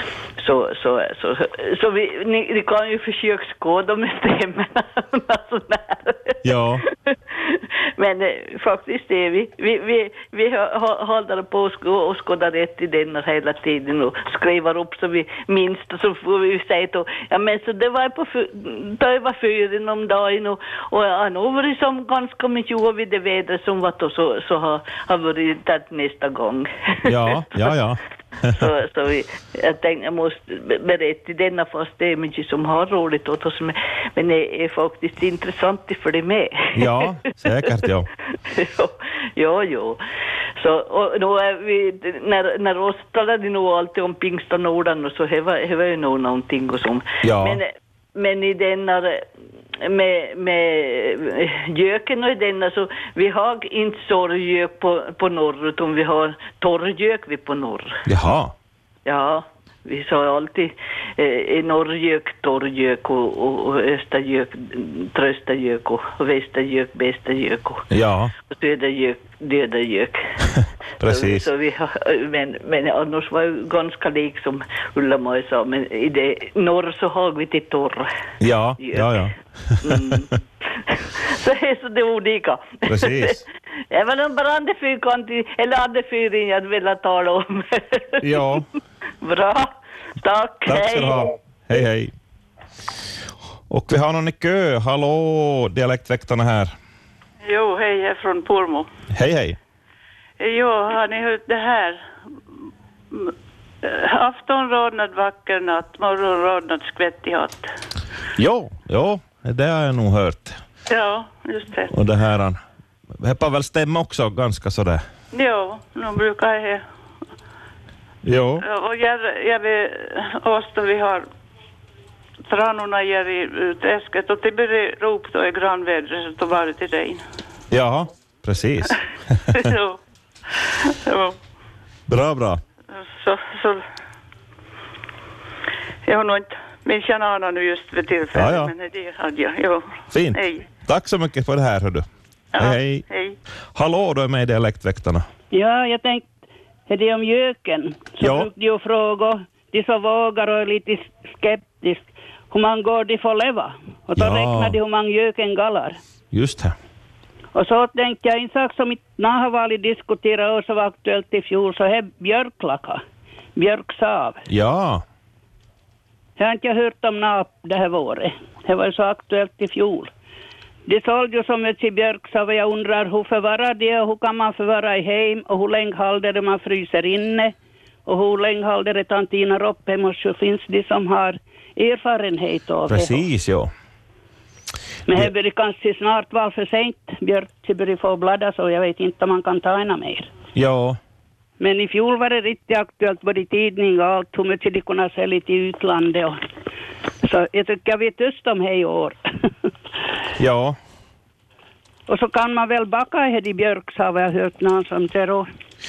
Så, så, så, så, vi, ni, ni kan ju försöka skåda om det stämmer. Ja. Men eh, faktiskt är vi, vi, vi, vi hå- hå- håller på att sko- och skåda rätt i den här hela tiden och skriver upp så vi minns det så får vi säga då, ja men så det var på fy- det var fyren om dagen och, och han har varit som ganska mycket vid det vädret som var då så, så har, har varit där nästa gång. Ja, ja, ja. så, så vi, jag tänkte jag måste be- berätta i denna fast det är mycket som har roligt åt oss men- men det är faktiskt intressant att följa med. Ja, säkert ja. Jo, jo. Så, och då är vi, när, när oss talade nog alltid om pingstanorden och så, det var det var ju nog någonting och så. Ja. Men, men i denna, med, med eh, göken och i denna så, vi har inte sorggök på, på norr, utan vi har torrgök vi på norr. Jaha. Ja. Vi sa alltid eh, norrgök, torrgök och, och, och östergök, tröstergök och, och västergök, bästergök och, Ja, och södergök, dödergök. precis. Så, så vi, har- men, men annars var det ganska lik som Ulla-Maj sa, men i det norr så har vi till torr. Ja, ja, ja. Mm. så det är så det är olika. Precis. Jag var nog bara andra fyrkantig, eller andra fyrin jag ville tala om. Ja, Bra. Tack. tack ska du ha. Hej, hej. Och vi har någon i kö. Hallå, dialektväktarna här. Jo, hej, jag är från Pormo. Hej, hej. Jo, har ni hört det här? Mm, eh, Afton rodnad vacker natt, morgon rodnad skvättig hatt. Jo, jo, det har jag nog hört. Ja, just det. Och det här, han- det kan väl stämma också ganska sådär. Jo, nu brukar jag... Jo. Och jag, jag vid oss då vi har tranorna ger i i träsket och det börjar rop då i granvädret så då var det till regn. Ja, precis. jo. jo. Bra, bra. Så, så. Jag har nog inte min kärna nu just vid tillfället, Ja, ja. men det hade jag. Jo. Fint. Hej. Tack så mycket för det här, hördu. Hej, hej. Hej. Hallå, du är med i Dialektväktarna. Ja, jag tänkte, är det om göken? Så Ja. brukade jag fråga de som vågar och är lite skeptisk hur man går de får leva. Och då Ja. räknar de hur man göken gallar. Just det. Och så tänkte jag en sak som inte när har varit diskuterat och som var aktuellt i fjol så är björklaka. Björksav. Ja, Jag har inte hört om nap det här året. Det var ju så aktuellt i fjol. Det sålde ju som ett i björksav och jag undrar hur förvarar det och hur kan man förvara i hem och hur länge håller det man fryser inne och hur länge håller det tantinar upp? Det måste ju finnas de som har erfarenhet av det. precis, jo. Men det börjar kanske snart vara för sent. Björk det börjar få bladda så jag vet inte om man kan ta ena mer. Ja, Men i fjol var det riktigt aktuellt både i tidning och allt hur mycket de kunde sälja till utlandet. Och... Så jag tycker jag vet just om det i år. ja. och så kan man väl baka i det i björks har jag hört någon som säger. och-